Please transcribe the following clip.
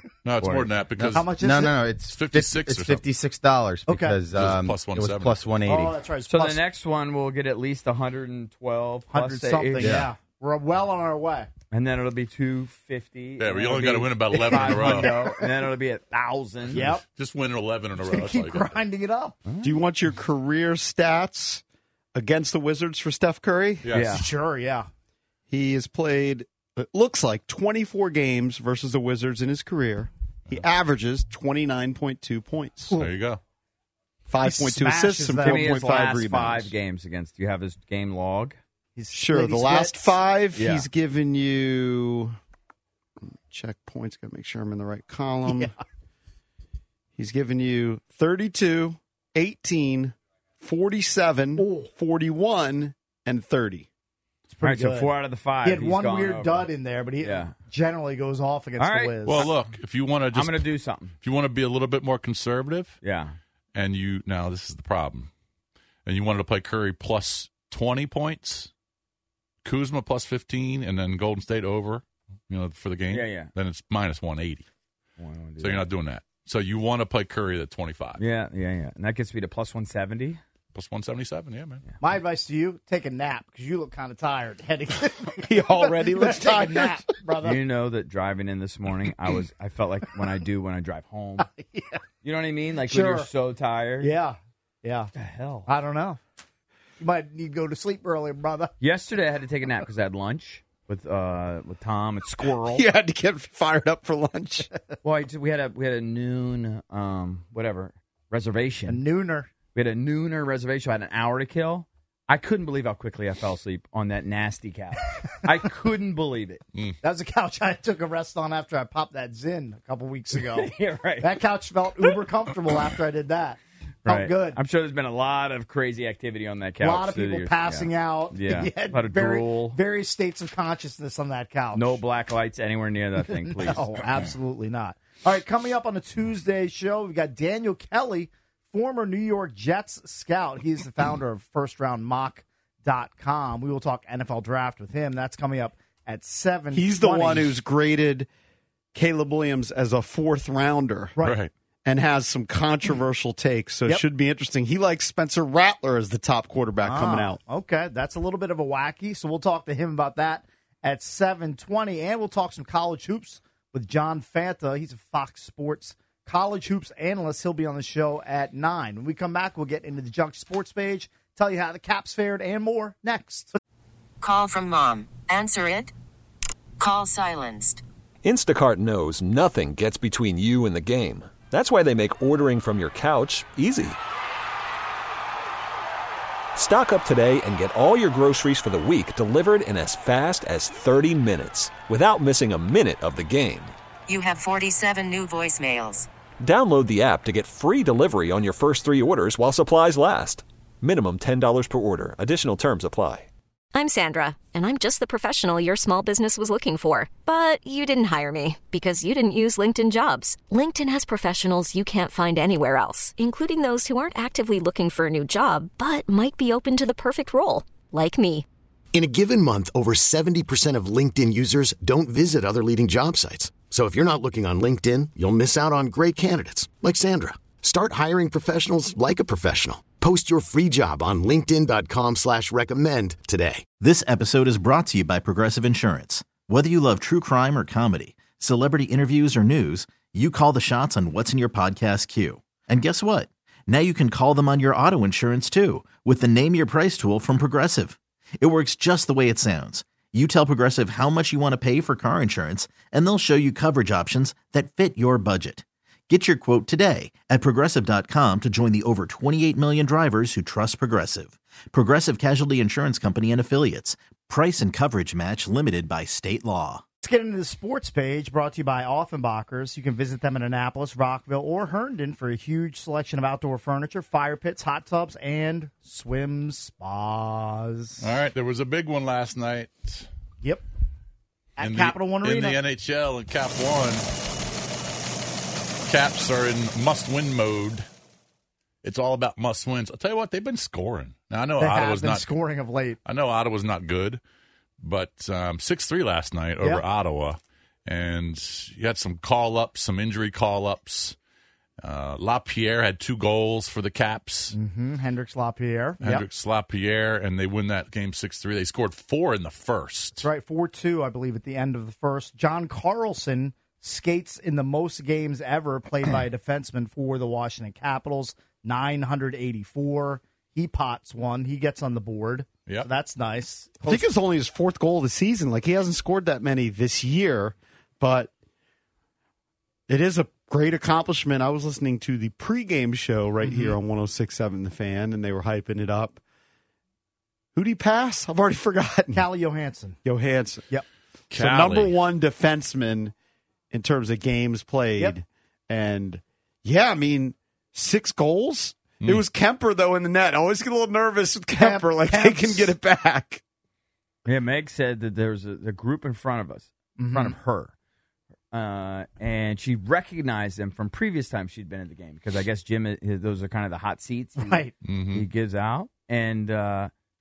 No, it's more than that because How much is no, it? no, no. It's fifty 56 six. It's or something. fifty six dollars Okay. because It was um, plus it was 170. plus one eighty. Oh, that's right. It's So plus the next one will get at least 112 plus 100 something. eight. Yeah. We're well on our way. And then it'll be 250. Yeah, and we it'll only gotta be win about 11 in a row. 500, And then it'll be a 1,000. Yep. just win 11 in a row. Mm-hmm. That's all Keep you got. grinding it up. Do you want your career stats against the Wizards for Steph Curry? Yeah. Sure, yeah. He has played, it looks like, 24 games versus the Wizards in his career. He averages 29.2 points, There you go. 5.2 smashes assists, and that. Give me his 4.5 last rebounds. five games against. Do you have his game log? He's Sure, split- the he last splits. five, Yeah. he's given you check points. Got to make sure I'm in the right column. He's given you 32, 18, 47, Ooh. 41, and 30. It's pretty All right, good. so four out of the five. He had he's one gone weird over. dud in there, but he Yeah. generally goes off against All right. the Wiz. Well, look, if you want to I'm just going to do something. if you want to be a little bit more conservative, Yeah. and you now this is the problem, and you wanted to play Curry plus twenty points, Kuzma plus fifteen, and then Golden State over, you know, for the game. Yeah, yeah. Then it's minus one eighty. Well, I don't wanna do So you're that. not doing that. So you want to play Curry at twenty five Yeah, yeah, yeah. And that gets me to plus 170. plus one seventy seven. Yeah, man. My advice to you: take a nap because you look kind of tired heading. He already You looks better tired. take a nap, brother. You know that driving in this morning, I was I felt like when I do when I drive home. You know what I mean? Like when Sure. you're so tired. yeah, yeah. the hell? I don't know. You might need to go to sleep early, brother. Yesterday I had to take a nap because I had lunch with uh with Tom and Squirrel. You had to get fired up for lunch. Well, I did- we had a we had a noon um whatever A reservation. nooner. We had a nooner reservation. I had an hour to kill. I couldn't believe how quickly I fell asleep on that nasty couch. I couldn't believe it. That was a couch I took a rest on after I popped that Zin a couple weeks ago. Yeah, right. That couch felt uber comfortable after I did that. Felt Right. good. I'm sure there's been a lot of crazy activity on that a couch. lot of through the people years. passing Yeah. out. Yeah. You had A lot of very, drool. various states of consciousness on that couch. No black lights anywhere near that thing, please. No, absolutely not. All right, coming up on the Tuesday show, we've got Daniel Kelly, former New York Jets scout. He's the founder of firstroundmock.com. We will talk NFL draft with him. That's coming up at 7. He's the one who's graded Caleb Williams as a fourth rounder. Right. and has some controversial takes, so it Yep. should be interesting. He likes Spencer Rattler as the top quarterback coming Ah, out. Okay, that's a little bit of a wacky, so we'll talk to him about that at 7:20 and we'll talk some college hoops with John Fanta. He's a Fox Sports college hoops analyst. He'll be on the show at 9. When we come back, we'll get into the Junk Sports page, tell you how the Caps fared and more next. Call from mom. Answer it. Call silenced. Instacart knows nothing gets between you and the game. That's why they make ordering from your couch easy. Stock up today and get all your groceries for the week delivered in as fast as 30 minutes without missing a minute of the game. You have 47 new voicemails. Download the app to get free delivery on your first three orders while supplies last. Minimum $10 per order. Additional terms apply. I'm Sandra, and I'm just the professional your small business was looking for. But you didn't hire me because you didn't use LinkedIn jobs. LinkedIn has professionals you can't find anywhere else, including those who aren't actively looking for a new job but might be open to the perfect role, like me. In a given month, over 70% of LinkedIn users don't visit other leading job sites. So if you're not looking on LinkedIn, you'll miss out on great candidates like Sandra. Start hiring professionals like a professional. Post your free job on linkedin.com/recommend slash recommend today. This episode is brought to you by Progressive Insurance. Whether you love true crime or comedy, celebrity interviews or news, you call the shots on what's in your podcast queue. And guess what? Now you can call them on your auto insurance too with the Name Your Price tool from Progressive. It works just the way it sounds. You tell Progressive how much you want to pay for car insurance, and they'll show you coverage options that fit your budget. Get your quote today at progressive.com to join the over 28 million drivers who trust Progressive. Progressive Casualty Insurance Company and Affiliates. Price and coverage match limited by state law. Let's get into the sports page brought to you by Offenbachers. You can visit them in Annapolis, Rockville, or Herndon for a huge selection of outdoor furniture, fire pits, hot tubs, and swim spas. All right, there was a big one last night Yep. At in Capital the, One Arena. in the NHL and Cap One. Caps are in must-win mode. It's all about must-wins. I'll tell you what, they've been scoring. Now I know they have Ottawa's been not scoring of late. I know Ottawa's not good, but um, six three last night over Yeah. Ottawa, and you had some call ups, some injury call ups. Uh, Lapierre had two goals for the Caps. hmm Hendricks Lapierre. Yep. Hendricks Lapierre, and they win that game six three. They scored four in the first. That's right, four two, I believe, at the end of the first. John Carlson skates in the most games ever played by a defenseman for the Washington Capitals, nine hundred eighty four. He pots one. He gets on the board. Yeah, so that's nice. I think it's only his fourth goal of the season. Like he hasn't scored that many this year, but it is a great accomplishment. I was listening to the pregame show right here on 1067 The Fan, and they were hyping it up. Who'd he pass? I've already forgotten. Callie Johansson. Johansson. Yep. So Callie. number one defenseman in terms of games played. Yep. And yeah, I mean, six goals. It was Kemper though in the net. I always get a little nervous with Kemper, like they can get it back. Yeah, Meg said that there was a, the group in front of us, Mm-hmm. in front of her, uh, and she recognized them from previous times she'd been in the game because I guess Jim, is- his, those are kind of the hot seats, he- Right. He gives out, and uh,